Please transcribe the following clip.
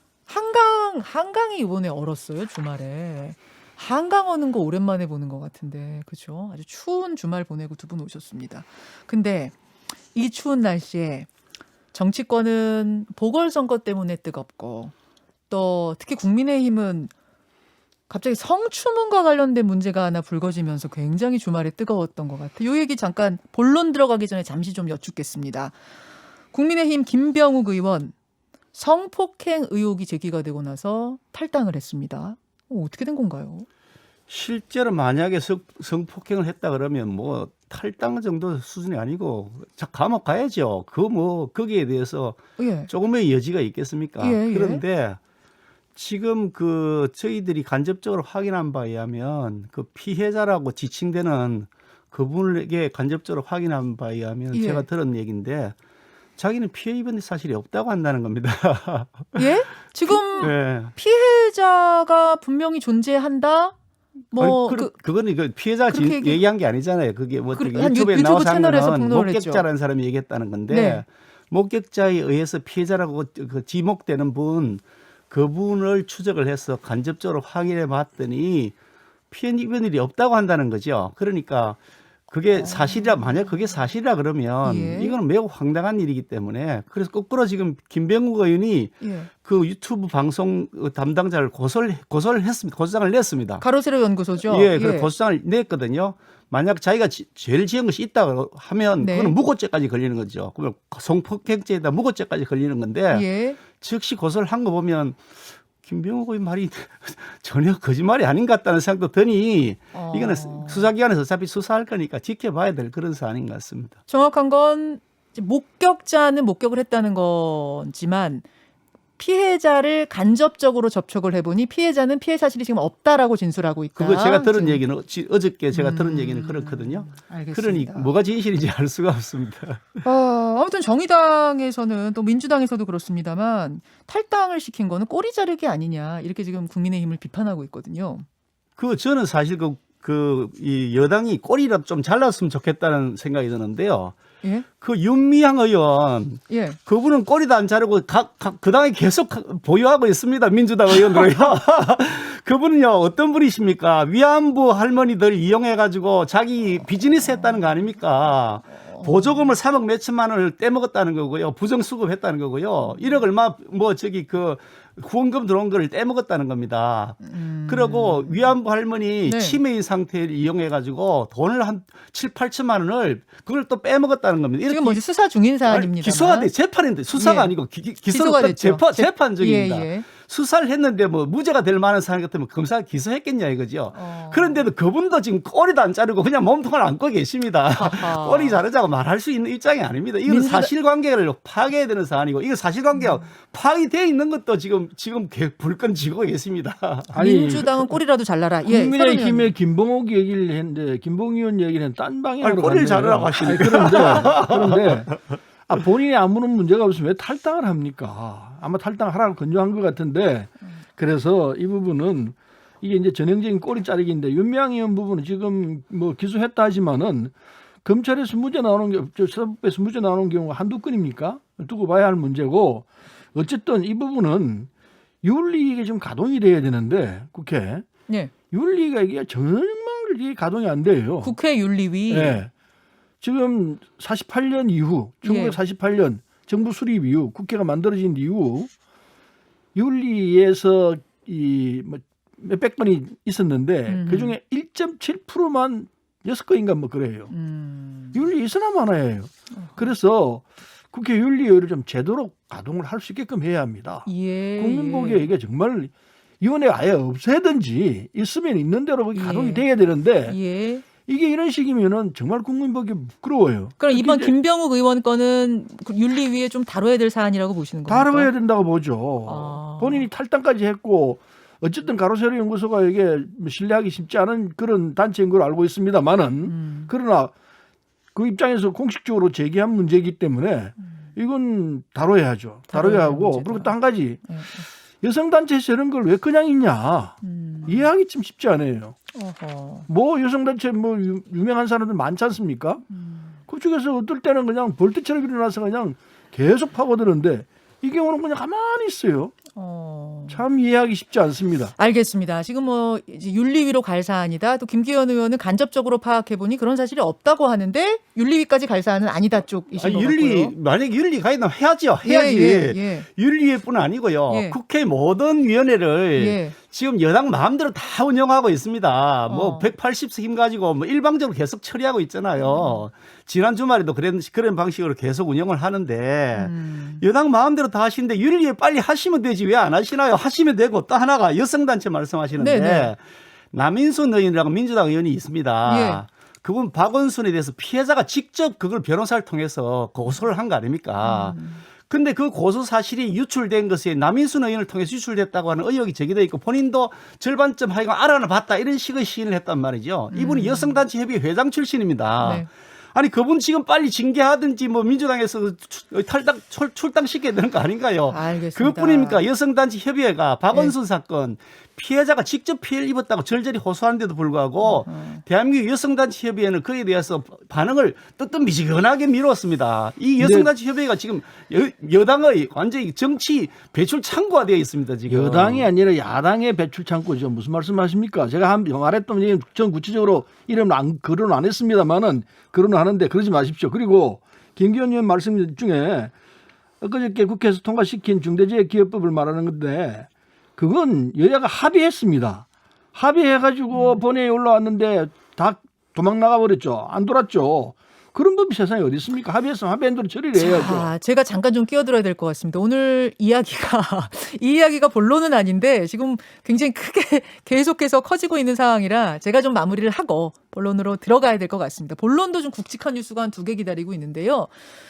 한강, 한강이 이번에 얼었어요, 주말에. 한강 오는 거 오랜만에 보는 것 같은데, 그죠? 아주 추운 주말 보내고 두 분 오셨습니다. 근데 이 추운 날씨에 정치권은 보궐선거 때문에 뜨겁고, 또 특히 국민의힘은 갑자기 성추문과 관련된 문제가 하나 불거지면서 굉장히 주말에 뜨거웠던 것 같아요. 이 얘기 잠깐 본론 들어가기 전에 잠시 좀 여쭙겠습니다. 국민의힘 김병욱 의원 성폭행 의혹이 제기가 되고 나서 탈당을 했습니다. 어, 어떻게 된 건가요? 실제로 만약에 성, 성폭행을 했다 그러면 뭐 탈당 정도 수준이 아니고 자 감옥 가야죠. 그 뭐 거기에 대해서 예. 조금의 여지가 있겠습니까? 예, 예. 그런데 지금 그 저희들이 간접적으로 확인한 바에 의하면 그 피해자라고 지칭되는 그분에게 간접적으로 확인한 바에 의하면 예. 제가 들은 얘기인데 자기는 피해 입은 사실이 없다고 한다는 겁니다. 예? 지금 네. 피해자가 분명히 존재한다. 뭐 아니, 그, 그, 그거는 그 지- 그렇게 얘기- 얘기한 게 아니잖아요. 그게 뭐 그- 유튜브에 유튜브 나와서 채널에서. 목격자라는 사람이 얘기했다는 건데 네. 목격자에 의해서 피해자라고 그 지목되는 분 그분을 추적을 해서 간접적으로 확인해 봤더니 피해 입은 일이 없다고 한다는 거죠. 그러니까 그게 사실이라 만약 그게 사실이라 그러면 아. 예. 이거는 매우 황당한 일이기 때문에 그래서 거꾸로 지금 김병욱 의원이 예. 그 유튜브 방송 담당자를 고소를 고소를 했습니다. 고소장을 냈습니다. 가로세로 연구소죠. 예, 그 고소장을 냈거든요. 만약 자기가 지, 죄를 지은 것이 있다고 하면 네. 그거는 무고죄까지 걸리는 거죠. 그러면 성폭행죄에다 무고죄까지 걸리는 건데 예. 즉시 고소를 한 거 보면 김병욱 의원 말이 전혀 거짓말이 아닌 것 같다는 생각도 드니 어. 이거는 수사기관에서 어차피 수사할 거니까 지켜봐야 될 그런 사안인 것 같습니다. 정확한 건 목격자는 목격을 했다는 거지만 피해자를 간접적으로 접촉을 해보니 피해자는 피해 사실이 지금 없다라고 진술하고 있다. 그거 제가 들은 지금. 얘기는 지- 어저께 제가 들은 음, 얘기는 그렇거든요. 알겠습니다. 그러니 뭐가 진실인지 알 수가 없습니다. 아, 아무튼 정의당에서는 또 민주당에서도 그렇습니다만 탈당을 시킨 거는 꼬리 자르기 아니냐 이렇게 지금 국민의힘을 비판하고 있거든요. 그 저는 사실 그 그 이 여당이 꼬리라도 좀 잘랐으면 좋겠다는 생각이 드는데요. 예, 그 윤미향 의원 예. 그분은 꼬리도 안 자르고 각, 각, 그 당에 계속 보유하고 있습니다. 민주당 의원들요. 그분은요, 어떤 분이십니까? 위안부 할머니들 이용해 가지고 자기 비즈니스 했다는 거 아닙니까? 보조금을 3억 몇천만 원을 떼먹었다는 거고요. 부정수급했다는 거고요. 1억 얼마, 뭐, 저기 그 후원금 들어온 거를 떼먹었다는 겁니다. 음. 그리고 위안부 할머니 네. 치매인 상태를 이용해 가지고 돈을 한 7, 8천만 원을 그걸 또 빼먹었다는 겁니다. 지금 뭐지 수사 중인 사안입니다. 기소가 돼 재판인데 수사가 예. 아니고 기, 기, 기소가 기소가 됐죠. 재판 재- 재판 중입니다. 예, 예. 수사를 했는데 뭐 무죄가 될 만한 사안 같으면 검사가 기소했겠냐 이거죠. 어. 그런데도 그분도 지금 꼬리도 안 자르고 그냥 몸통을 안고 계십니다. 아하. 꼬리 자르자고 말할 수 있는 입장이 아닙니다. 이건 민주당- 사실관계를 파괴해야 되는 사안이고 이거 사실관계가 음. 파괴되어 있는 것도 지금 지금 개- 불끈 지고 계십니다. 아니, 민주당은 꼬리라도 잘라라. 예, 국민의힘의 김봉옥 얘기를 했는데 김봉 의원 얘기는 딴 방향으로 아니, 꼬리를 갔네요. 자르라고. 아니, 그런데 그런데 아, 본인이 아무런 문제가 없으면 왜 탈당을 합니까? 아마 탈당하라고 건조한 것 같은데 그래서 이 부분은 이게 이제 전형적인 꼬리 자르기인데 윤미향 의원 부분은 지금 뭐 기소했다 하지만은 검찰에서 무죄 나오는 게, 저 사법부에서 무죄 나오는 경우가 한두 건입니까? 두고 봐야 할 문제고 어쨌든 이 부분은 윤리가 지금 가동이 돼야 되는데 국회 예. 윤리가 이게 정말 이게 가동이 안 돼요. 국회 윤리위. 예. 지금 48년 이후, 예. 1948년 정부 수립 이후, 국회가 만들어진 이후 윤리에서 이뭐 몇백 건이 있었는데 음흠. 그 중에 1.7%만 여섯 건인가 뭐 그래요. 음. 윤리 있으나 마나예요. 그래서 국회 윤리위를 좀 제대로 가동을 할 수 있게끔 해야 합니다. 예. 국민 예. 보기에 이게 정말 위원회 아예 없애든지 있으면 있는 대로 거기 예. 가동이 돼야 되는데 예. 이게 이런 식이면은 정말 국민 보기 부끄러워요. 그럼 이번 김병욱 의원 건은 그 윤리위에 좀 다뤄야 될 사안이라고 보시는 겁니까? 다뤄야 된다고 보죠. 아. 본인이 탈당까지 했고 어쨌든 가로세로 연구소가 이게 뭐 신뢰하기 쉽지 않은 그런 단체인 걸 알고 있습니다만은 음. 그러나 그 입장에서 공식적으로 제기한 문제이기 때문에 이건 다뤄야죠. 다뤄야 다뤄야 할 하고 문제다. 그리고 또 한 가지 예, 예. 여성 단체에서 이런 걸 왜 그냥 있냐 음. 이해하기 참 쉽지 않아요. 어허. 뭐 여성 단체 뭐 유, 유명한 사람들 많지 않습니까? 음. 그쪽에서 어떨 때는 그냥 벌떼처럼 일어나서 그냥 계속 파고드는데 이 경우는 그냥 가만히 있어요. 어. 참 이해하기 쉽지 않습니다. 알겠습니다. 지금 뭐 윤리위로 갈 사안이다. 또 김기현 의원은 간접적으로 파악해 보니 그런 사실이 없다고 하는데 윤리위까지 갈 사안은 아니다 쪽이신 아니, 것 윤리 같고요. 만약 윤리 가있나 해야죠. 해야지. 예, 예, 윤리위뿐 아니고요. 예. 국회 모든 위원회를 예. 지금 여당 마음대로 다 운영하고 있습니다. 뭐 어. 180석 힘 가지고 뭐 일방적으로 계속 처리하고 있잖아요. 지난 주말에도 그런 그런 방식으로 계속 운영을 하는데 음. 여당 마음대로 다 하시는데 윤리에 빨리 하시면 되지 왜 안 하시나요? 하시면 되고 또 하나가 여성단체 말씀하시는데 네네. 남인순 의원이라고 민주당 의원이 있습니다. 예. 그분 박원순에 대해서 피해자가 직접 그걸 변호사를 통해서 고소를 한 거 아닙니까? 음. 근데 그 고소 사실이 유출된 것이 남인순 의원을 통해서 유출됐다고 하는 의혹이 제기돼 있고 본인도 절반쯤 하여간 알아는 봤다 이런 식의 시인을 했단 말이죠. 이분이 여성단체 협의 회장 출신입니다. 음. 네. 아니 그분 지금 빨리 징계하든지 뭐 민주당에서 출- 탈당 출, 출당 시켜야 되는 거 아닌가요? 알겠습니다. 그것뿐입니까? 여성단체 협의회가 박원순 사건 피해자가 직접 피해를 입었다고 절절히 호소하는데도 불구하고 대한민국 여성단체 협의회는 그에 대해서 반응을 뜨뜻미지근하게 미뤘습니다. 이 여성단체 협의회가 지금 여, 당의 완전히 정치 배출 창구가 되어 있습니다. 지금 여당이 아니라 야당의 배출 창구죠. 무슨 말씀하십니까? 제가 한 말했던 얘기는 전 구체적으로 이름을 안, 거론 안 했습니다만은 거론을 하는데 그러지 마십시오. 그리고 김기현 의원 말씀 중에 엊그저께 국회에서 통과시킨 중대재해기업법을 말하는 건데 그건 여야가 합의했습니다. 합의해가지고 본회의에 올라왔는데 다 도망 나가버렸죠. 안 돌았죠. 그런 법이 세상에 어디 있습니까? 합의했으면 합의한 대로 처리를 해야죠. 자, 제가 잠깐 좀 끼어들어야 될 것 같습니다. 오늘 이야기가 이 이야기가 본론은 아닌데 지금 굉장히 크게 계속해서 커지고 있는 상황이라 제가 좀 마무리를 하고 본론으로 들어가야 될 것 같습니다. 본론도 좀 굵직한 뉴스가 한 두 개 기다리고 있는데요.